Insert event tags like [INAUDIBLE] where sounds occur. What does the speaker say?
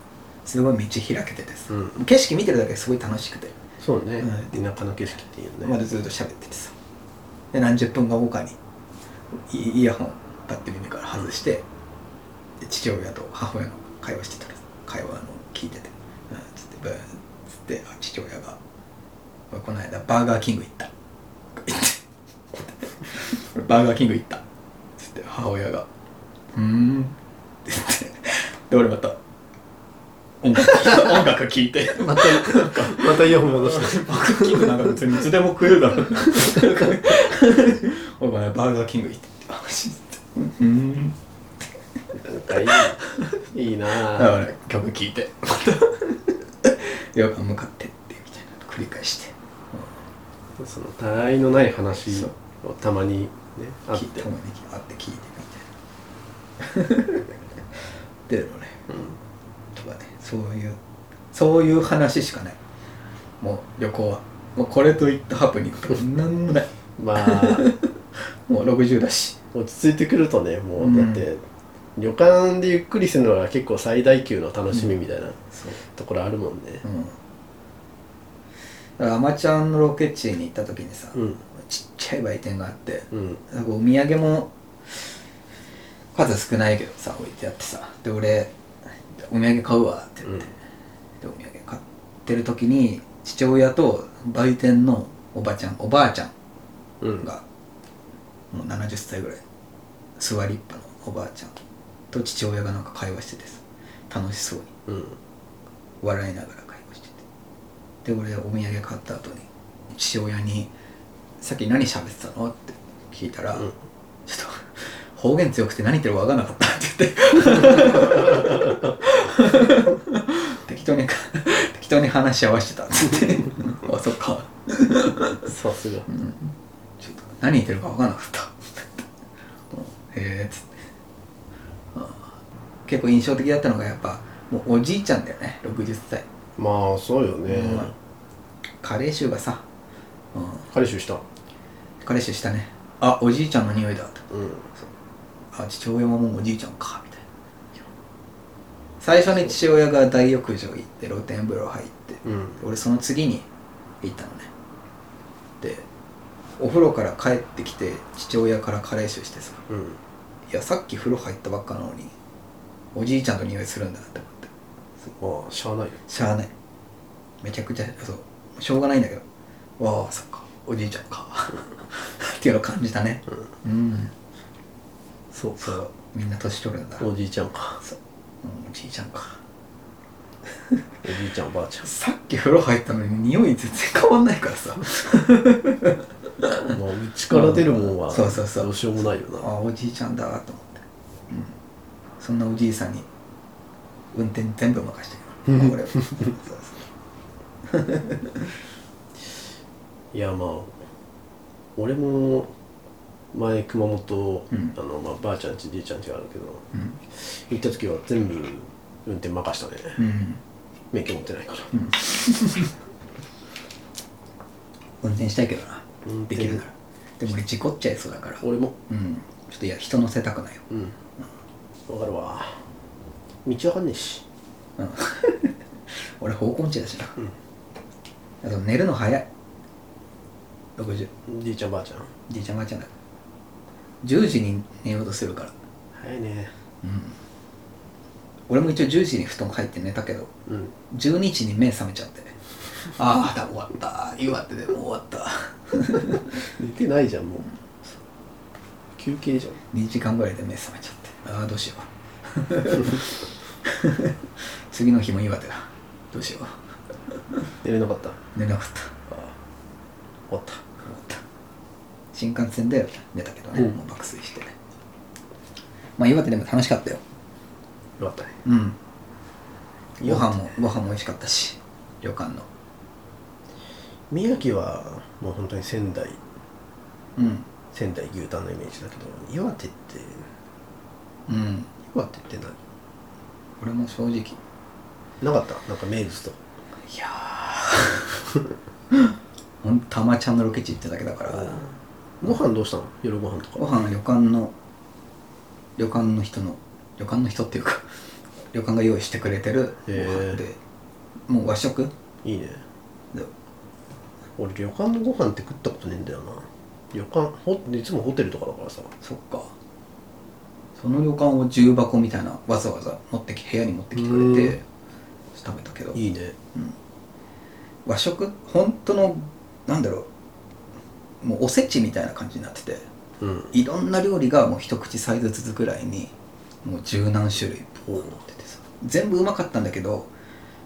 すごい道開けててうさ、ん景色見てるだけですごい楽しくて、そうねう田舎の景色っていうまねだずっと喋っててさで何十分か後かにイイヤホンパッて耳から外して、父親と母親の会話してたら会話の聞いてて「うん」つってブーンつって父親が「俺この間バーガーキング行った」 [LAUGHS] 俺バーガーキング行った」つって母親が「うーん」って言ってで俺また音楽音楽聞いて [LAUGHS] また、またイヤホン戻した。バーガーキングなんか別にいつでも食えるだろうなお前バーガーキング行ってって話してうーんいいいいだかなぁ。ら曲聴いてまた洋館向かってってみたいなの繰り返してその、たらいのない話そうをたまにね、あっ聞いてて。共に会って聴いてみたいなでもねうんとかねそういうそういう話しかないもう旅行はもうこれといったハプニングとか何もないまあ、もう60だし落ち着いてくるとね、もうう、だんって、旅館でゆっくりするのが結構最大級の楽しみみたいなそうところあるもんね。うんだからアマちゃんのロケ地に行った時にさ、うん。ちっちゃい売店があってうん。なんかお土産も数少ないけどさ置いてあってさで俺お土産買うわって言って、でお土産買ってる時に父親と売店のおばちゃんおばあちゃんうん。がもう70歳ぐらい座りっぱのおばあちゃんと父親がなんか会話しててさ楽しそうにうん。笑いながら会話しててで俺お土産買った後に父親に「さっき何喋ってたの?」って聞いたら、うんちょっと方言強くて何言ってるか分かんなかったって言って [LAUGHS] 適当に適当に話し合わせてたって言ってあそっか、さすが。うんちょっと何言ってるか分かんなかったってへえっつってあー結構印象的だったのがやっぱもうおじいちゃんだよね60歳まあ、そうよね。うんカレー臭がさ、うん、彼氏した。カレー臭したねあおじいちゃんの匂いだとうん。あ父親ももうおじいちゃんかみたいな最初に父親が大浴場行って露天風呂入ってうん。俺その次に行ったのねでお風呂から帰ってきて父親からカレー臭してさうん。いやさっき風呂入ったばっかなのにおじいちゃんの匂いするんだって思まってあ、しゃあないよ。しゃあないめちゃくちゃそうしょうがないんだけどわあそっかおじいちゃんか [LAUGHS] っていうのを感じたねうん、そうそうみんな年取るんだおじいちゃんか。そううんおじいちゃんかおじいちゃん、おばあちゃん。さっき風呂入ったのに匂い全然変わんないからさもうちから出るもんはそうそうそうどうしようもないよなあおじいちゃんだと思って、うん、そんなおじいさんに運転全部任してるよ俺はそうそういやまあ俺も前熊本、うんあのまあ、ばあちゃんちじいちゃんちがあるけどうん行った時は全部運転任したねうん免許持ってないから運転したいけどな運で転きるならでも俺事故っちゃいそうだから俺もうんちょっといや人乗せたくないようんわかるわ道わかんねえしうん [LAUGHS] 俺方向音痴だしな、あと寝るの早い60じいちゃんばあちゃんじいちゃんばあちゃんだ10時に寝ようとするから早いね俺も一応10時に布団入って寝たけどうん12時に目覚めちゃってああ終わった岩手でもう終わった [LAUGHS] 寝てないじゃんもう休憩じゃん2時間ぐらいで目覚めちゃってああどうしよ [LAUGHS] う次の日も岩手だどうしよう寝れなかった寝なかった終わった終わった新幹線で寝たけどね、うんもう爆睡してねまあ岩手でも楽しかったよよかったねうんご岩飯もご飯も美味しかったし旅館の宮城はもう本当に仙台うん仙台牛タンのイメージだけど岩手ってうん岩手って何俺も正直いなかったなんか名物とかやーほんとたまちゃんのロケ地行っただけだからご飯どうしたの夜ご飯とごか飯は旅館の旅館の人の旅館の人っていうか [LAUGHS] 旅館が用意してくれてるごへー飯で、もう和食いいねで俺旅館のご飯って食ったことねえんだよな旅館ほいつもホテルとかだからさそっかその旅館を重箱みたいなわざわざ持ってき部屋に持ってきてくれうて食べたけどいいね和食本当のなんだろうもうおせちみたいな感じになっててうんいろんな料理がもう一口サイズずつぐらいにもう十何種類おう出てさ全部うまかったんだけど